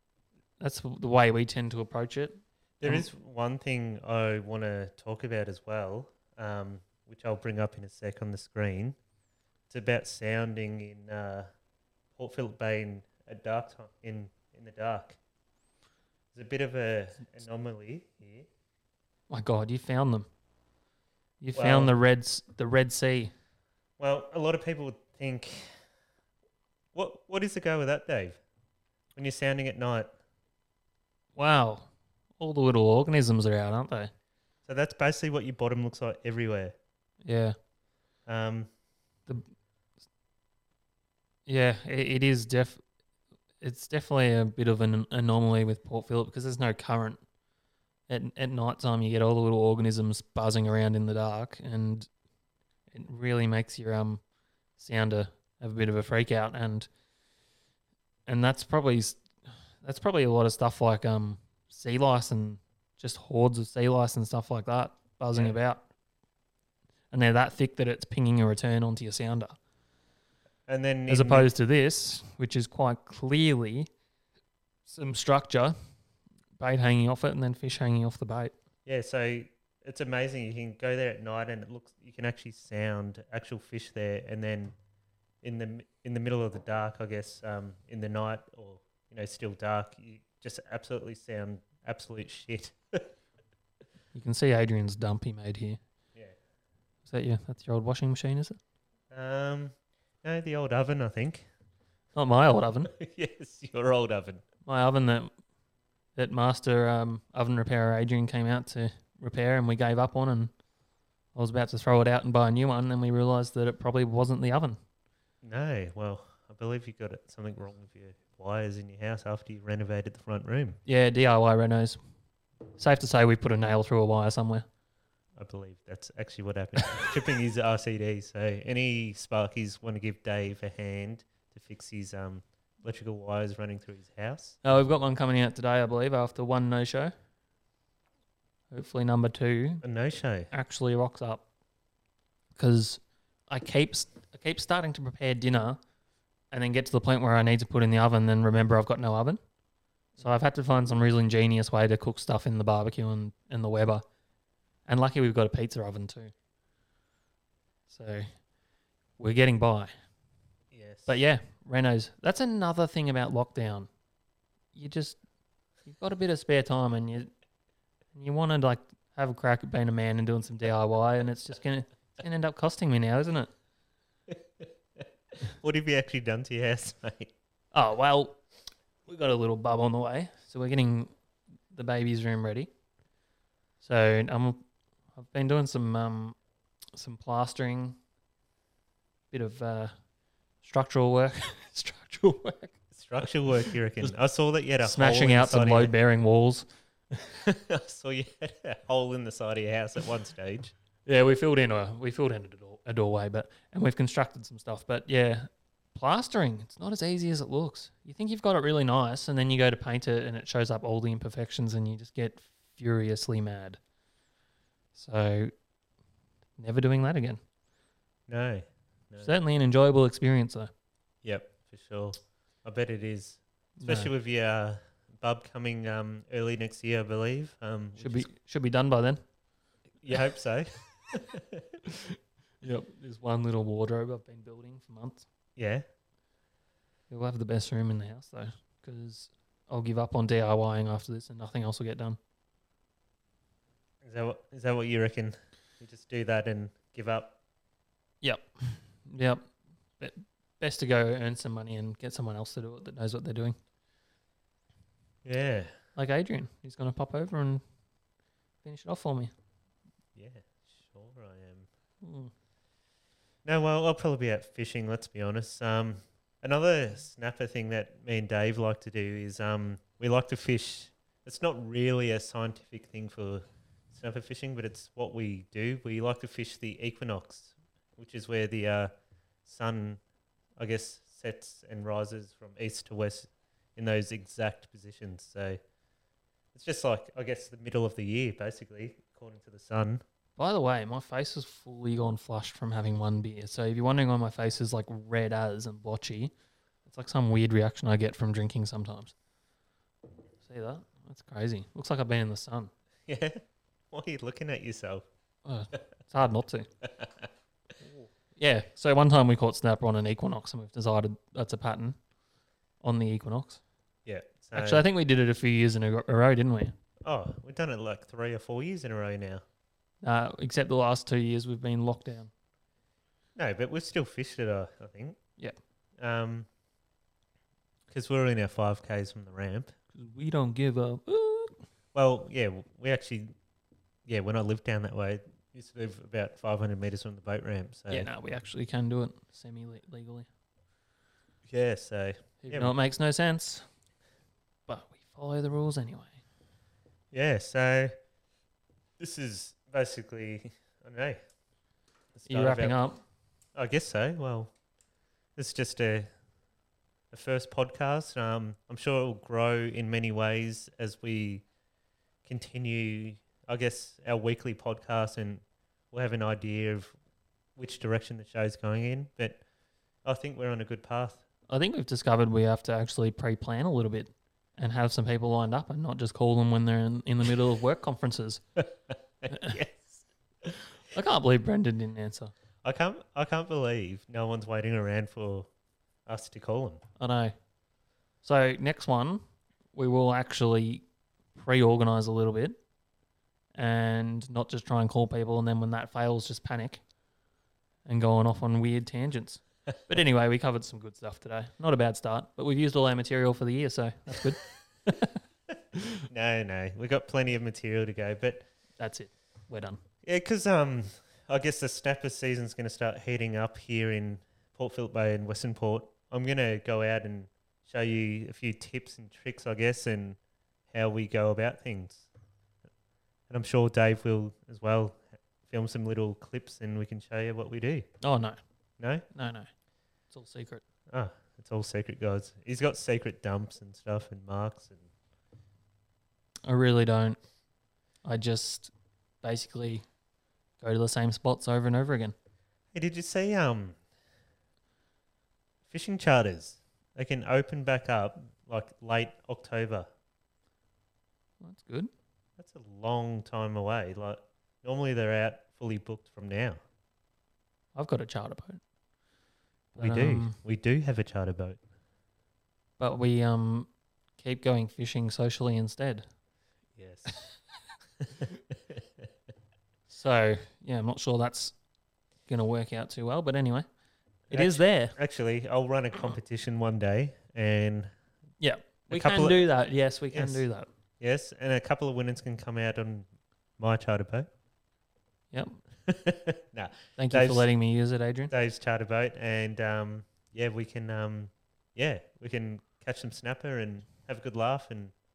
that's the way we tend to approach it. There Um, is one thing I want to talk about as well, um, which I'll bring up in a sec on the screen. It's about sounding in uh, Port Phillip Bay in a dark time in in the dark. There's a bit of a anomaly here. My God, you found them. You Well- found the red S- the Red Sea. Well, a lot of people would think, what what is the go with that, Dave? When you're sounding at night, Wow, all the little organisms are out, aren't they? so that's basically what your bottom looks like everywhere. Yeah, Um, yeah. It, it is def. It's definitely a bit of an anomaly with Port Phillip because there's no current. At at night time, you get all the little organisms buzzing around in the dark, and it really makes your um sounder have a bit of a freak out, and and that's probably s- that's probably a lot of stuff like um sea lice and just hordes of sea lice and stuff like that buzzing Yeah. about, and they're that thick that it's pinging a return onto your sounder and then as in- opposed to this, which is quite clearly some structure, bait hanging off it, and then fish hanging off the bait. Yeah, so it's amazing. You can go there at night, and it looks you can actually sound actual fish there, and then in the m- in the middle of the dark, I guess, um, in the night or you know still dark, you just absolutely sound absolute shit. You can see Adrian's dump he made here. yeah. Is that your that's your old washing machine, is it? Um. No, the old oven, I think. Not my old oven. yes, your old oven. My oven that that master um, oven repairer Adrian came out to repair and we gave up on and I was about to throw it out and buy a new one and we realised that it probably wasn't the oven. No, well, I believe you got it, something wrong with your wires in your house after you renovated the front room. Yeah, DIY renos. Safe to say we put a nail through a wire somewhere. I believe that's actually what happened. Chipping his RCD. So any Sparkies want to give Dave a hand to fix his um, electrical wires running through his house? Oh, we've got one coming out today, I believe, after one no show. Hopefully, number two A no show. actually rocks up because I keep s- I keep starting to prepare dinner and then get to the point where I need to put in the oven, then remember I've got no oven. So I've had to find some really ingenious way to cook stuff in the barbecue and, and the Weber. And lucky we've got a pizza oven too. So we're getting by. Yes. But yeah, Renos. That's another thing about lockdown. You just you've got a bit of spare time and you and you want to like have a crack at being a man and doing some DIY, and it's just gonna it's gonna end up costing me now, isn't it? What have you actually done to your house, mate? Oh well, we got a little bub on the way, so we're getting the baby's room ready. So I'm I've been doing some um some plastering, bit of uh, structural work, structural work, Structural work, you reckon? I saw that you had a hole smashing in the out side some of your- load bearing walls. I saw you had a hole in the side of your house at one stage. Yeah, we filled in a we filled in a, door, a doorway, but and we've constructed some stuff. But yeah, plastering it's not as easy as it looks. You think you've got it really nice, and then you go to paint it, and it shows up all the imperfections, and you just get furiously mad. So, never doing that again. No. No. Certainly an enjoyable experience, though. Yep, for sure. I bet it is, No. especially with your uh, bub coming um, early next year, I believe. Um, should be which is- should be done by then. You hope so. Yep, there's one little wardrobe I've been building for months. yeah. We'll have the best room in the house though, because I'll give up on DIYing after this, and nothing else will get done. Is that what, is that what you reckon? You just do that and give up. Yep. But best to go earn some money and get someone else to do it that knows what they're doing. Yeah. Like Adrian, he's going to pop over and finish it off for me. Yeah. Sure, I am. Mm. No, well, I'll probably be out fishing. Let's be honest. Um, another snapper thing that me and Dave like to do is um, we like to fish. It's not really a scientific thing for snapper fishing, but it's what we do. We like to fish the equinox, which is where the uh, sun, I guess, sets and rises from east to west in those exact positions. So it's just like I guess the middle of the year, basically, according to the sun. By the way, my face is fully gone flushed from having one beer. So if you're wondering why my face is like red as and blotchy, it's like some weird reaction I get from drinking sometimes. See that? That's crazy. Looks like I've been in the sun. Yeah. Why are you looking at yourself? Uh, it's hard not to. yeah. So one time we caught snapper on an equinox, and we've decided that's a pattern on the equinox. Yeah. So, Actually, I think we did it a few years in a a row, didn't we? Oh, we've done it like three or four years in a row now. Uh, except the last two years we've been locked down. No, but we've still fished it, uh, I, I think. Yeah. Um, because we were in our 5Ks from the ramp. 'Cause We don't give up. Well, yeah, w- we actually, yeah, when I lived down that way, used to live about 500 meters from the boat ramp. So, Yeah, no, we actually can do it semi legally. yeah, so, Even Yeah, though we- it makes no sense, but we follow the rules anyway. yeah, so this is basically, I don't know. the Are you start of wrapping our- up? I guess so. Well, it's just a a first podcast. Um, I'm sure it will grow in many ways as we continue. I guess our weekly podcast, and we'll have an idea of which direction the show's going in. But I think we're on a good path. I think we've discovered we have to actually pre-plan a little bit and have some people lined up and not just call them when they're in, in the middle of work conferences. yes, I can't believe Brendan didn't answer. I can't. I can't believe no one's waiting around for us to call them. I know. So next one, we will actually pre-organize a little bit, and not just try and call people, and then when that fails, just panic, and go on off on weird tangents. but anyway, we covered some good stuff today. Not a bad start, but we've used all our material for the year, so that's good. No, no, we've got plenty of material to go, but. that's it. We're done. Yeah, because um, I guess the snapper season's going to start heating up here in Port Phillip Bay and Western Port. I'm going to go out and show you a few tips and tricks, I guess, and how we go about things. And I'm sure Dave will as well film some little clips, and we can show you what we do. Oh no, No, no, no. It's all secret. ah, it's all secret, guys. He's got secret dumps and stuff and marks and I really don't. I just basically go to the same spots over and over again. Hey, did you see um Fishing charters. They can open back up like late October. That's good. That's a long time away. Like normally they're out fully booked from now. I've got a charter boat. We But, do. um, We do have a charter boat. but we um keep going fishing socially instead. Yes. So yeah, I'm not sure that's gonna work out too well. But anyway, it is Actu- there. Actually, I'll run a competition one day and Yeah, A we can couple of- do that. Yes, we can Yes. do that. yes, and a couple of winners can come out on my charter boat. Yep. nah, Thank you Dave's- for letting me use it, Adrian. Dave's charter boat, and um, yeah, we can, um, yeah, we can catch some snapper and have a good laugh and